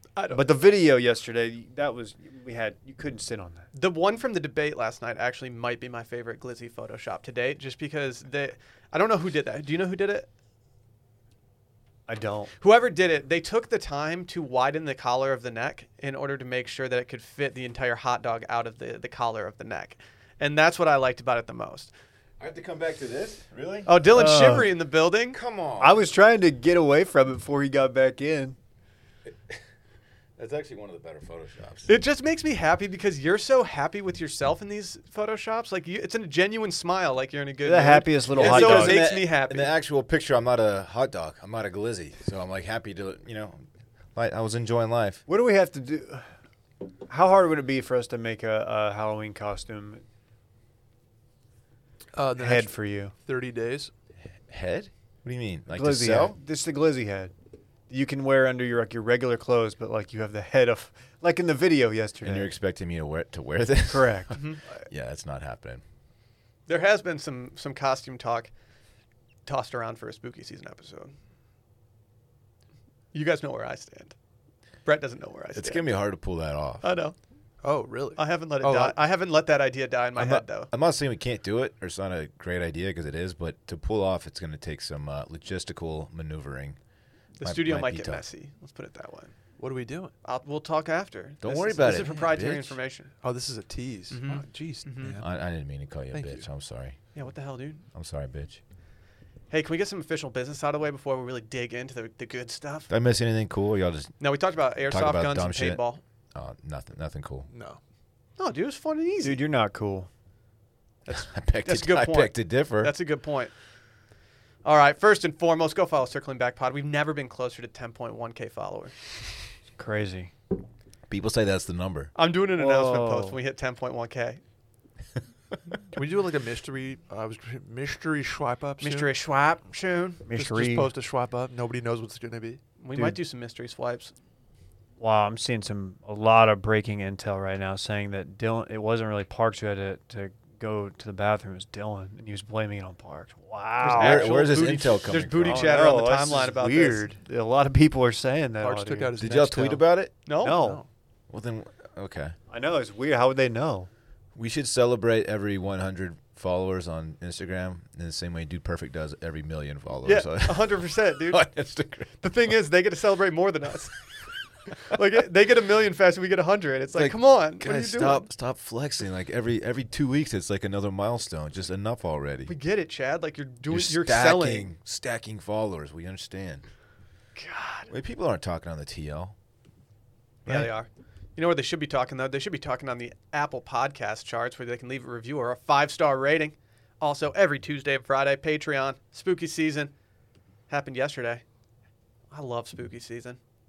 I But the video yesterday, that was, we had, you couldn't sit on that. The one from the debate last night actually might be my favorite glizzy Photoshop to date, just because they. I don't know who did that. Do you know who did it? I don't. Whoever did it, they took the time to widen the collar of the neck in order to make sure that it could fit the entire hot dog out of the, the collar of the neck. And that's what I liked about it the most. I have to come back to this? Really? Oh, Dylan Uh, Shivery in the building. Come on. I was trying to get away from it before he got back in. That's actually one of the better photoshops. It just makes me happy because you're so happy with yourself in these photoshops. Like you, it's a genuine smile, like you're in a good. You're the mood. happiest little And hot so dog. It makes In the- me happy. In the actual picture, I'm not a hot dog. I'm not a glizzy. So I'm like happy to, you know, like I was enjoying life. What do we have to do? How hard would it be for us to make a, a Halloween costume Uh, the head next for you? 30 days. Head? What do you mean? Like to glizzy sell? head. This is the glizzy head. You can wear under your like your regular clothes, but like you have the head of like in the video yesterday. And you're expecting me to wear to wear this? Correct. Yeah, that's not happening. Mm-hmm. There has been some some costume talk tossed around for a spooky season episode. You guys know where I stand. Brett doesn't know where I stand. It's gonna be hard to pull that off. I know. Oh, really? I haven't let it Oh, die. I, haven't let that idea die in my I'm head not, though. I'm not saying we can't do it or it's not a great idea because it is, but to pull off, it's going to take some uh, logistical maneuvering. The might- studio might might be get tough. messy. Let's put it that way. What are we doing? I'll, we'll talk after. Don't This worry is- about This it, is proprietary bitch. information. Oh, this is a tease. Mhm. Oh, jeez. Mhm. man. I, I didn't mean to call you a Thank bitch. you. I'm sorry. Yeah, what the hell, dude? I'm sorry, bitch. Hey, can we get some official business out of the way before we really dig into the, the good stuff? Did I miss anything cool? Y'all just Now we talked about airsoft about guns dumb and shit. paintball. uh, nothing, nothing cool. No. No, dude, it was fun and easy. Dude, you're not cool. I picked that's it, a good I point. picked a differ. That's a good point. All right, first and foremost, go follow Circling Back Pod. We've never been closer to 10.1k followers. Crazy. People say that's the number. I'm doing an announcement Whoa. post when we hit 10.1k. Can we do like a mystery? I was mystery swipe up. soon? Mystery swipe soon. Just, just post a swipe up. Nobody knows what's going to be. We Dude. might do some mystery swipes. Wow, I'm seeing some a lot of breaking intel right now saying that Dylan it wasn't really Parks who had to, to go to the bathroom, it was Dylan and he was blaming it on Parks. Wow. Where- actual where's this booty- intel coming There's booty from? Oh, chatter on no, the this timeline is about weird. this. A lot of people are saying that. Parks all took dude. out his Did y'all next tweet down. about it? No? No. No. Well, then, okay. I know it's weird. How would they know? We should celebrate every 100 followers on Instagram in the same way Dude Perfect does every million followers Yeah, on, hundred percent, dude. on Instagram. The thing is, they get to celebrate more than us. like it- they get a million faster, we get a hundred. It's like, Like, come on, what are you Guys, stop, doing? stop flexing. Like every every two weeks, it's like another milestone. Just enough already. We get it, Chad. Like you're doing, you're, you're, stacking, selling. stacking followers. We understand. God, Wait, people aren't talking on the TL. yeah, they are. You know where they should be talking though? They should be talking on the Apple Podcast charts, where they can leave a review or a five star rating. Also, every Tuesday and Friday, Patreon, spooky season happened yesterday. I love spooky season.